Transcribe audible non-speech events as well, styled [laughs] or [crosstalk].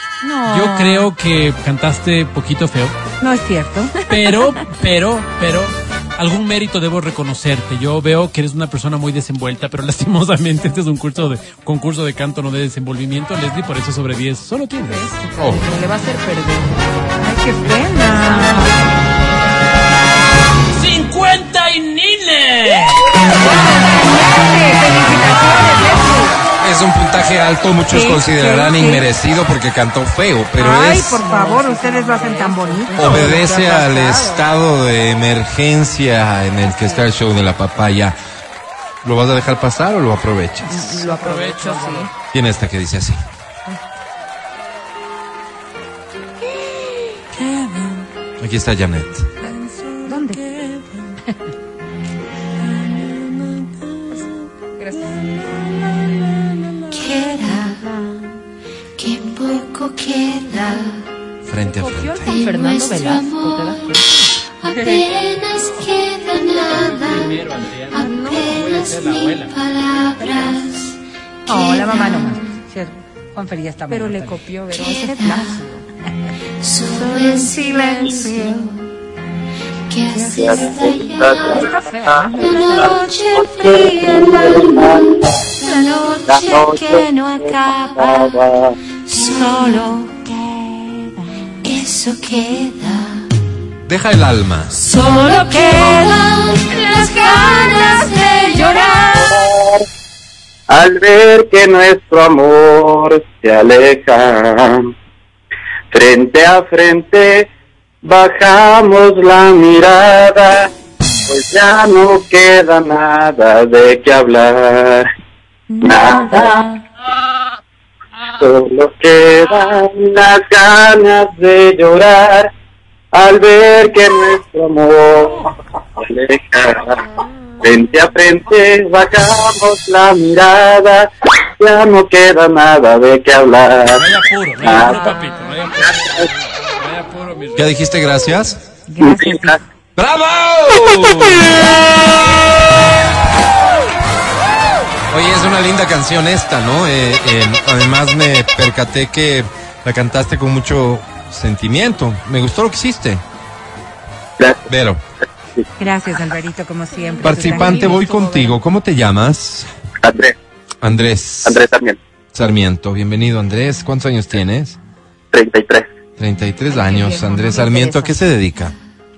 No, Yo creo que cantaste poquito feo, no es cierto. pero, pero, pero, algún mérito debo reconocerte. Yo veo que eres una persona muy desenvuelta, pero [laughs] lastimosamente este es un curso de, concurso de canto, no de desenvolvimiento, Leslie, por eso sobre 10 solo tienes. Oh. Le va a hacer perder. Ay, qué pena. 50 y Nile. Es un puntaje alto, muchos Sí, considerarán sí, sí. inmerecido porque cantó feo, pero Ay, es por favor, ustedes lo hacen tan bonito. obedece al estado de emergencia en el que está el show de la papaya. ¿Lo vas a dejar pasar o lo aprovechas? Lo aprovecho, sí. Tiene esta que dice así. Aquí está Janet. ¿Dónde? Queda, que poco queda. Frente a frente. Con Fernando nuestro Velasco. ¿te das amor apenas queda nada. Apenas mil palabras. Oh, la mamá quedan. nomás. Cierto. Juan Fer ya está Pero bueno le también. copió, ¿verdad? Solo en silencio. Que hace estallar Está fea. la noche fría en la alma. La noche que no acaba. Solo eso queda. Deja el alma. Solo quedan las ganas de llorar. al ver que nuestro amor se aleja. Frente a frente bajamos la mirada, pues ya no queda nada de qué hablar. Nada. Solo quedan las ganas de llorar al ver que nuestro amor se aleja. Frente a frente bajamos la mirada, ya no queda nada de qué hablar. Vaya puro, vaya puro, papito, vaya puro. Vaya puro, mi ¿Ya dijiste gracias? Gracias. ¡Bravo! linda canción esta, ¿no? Eh, eh, además me percaté que la cantaste con mucho sentimiento. Me gustó lo que hiciste. Gracias. Vero, Gracias, Alvarito, como siempre. participante, voy contigo. ¿Cómo te llamas? Andrés, Andrés. Andrés también, Sarmiento. Bienvenido, Andrés. ¿Cuántos años tienes? 33. 33 Ay, qué años. viejo, Andrés no me Sarmiento, ¿a interesa. qué se dedica?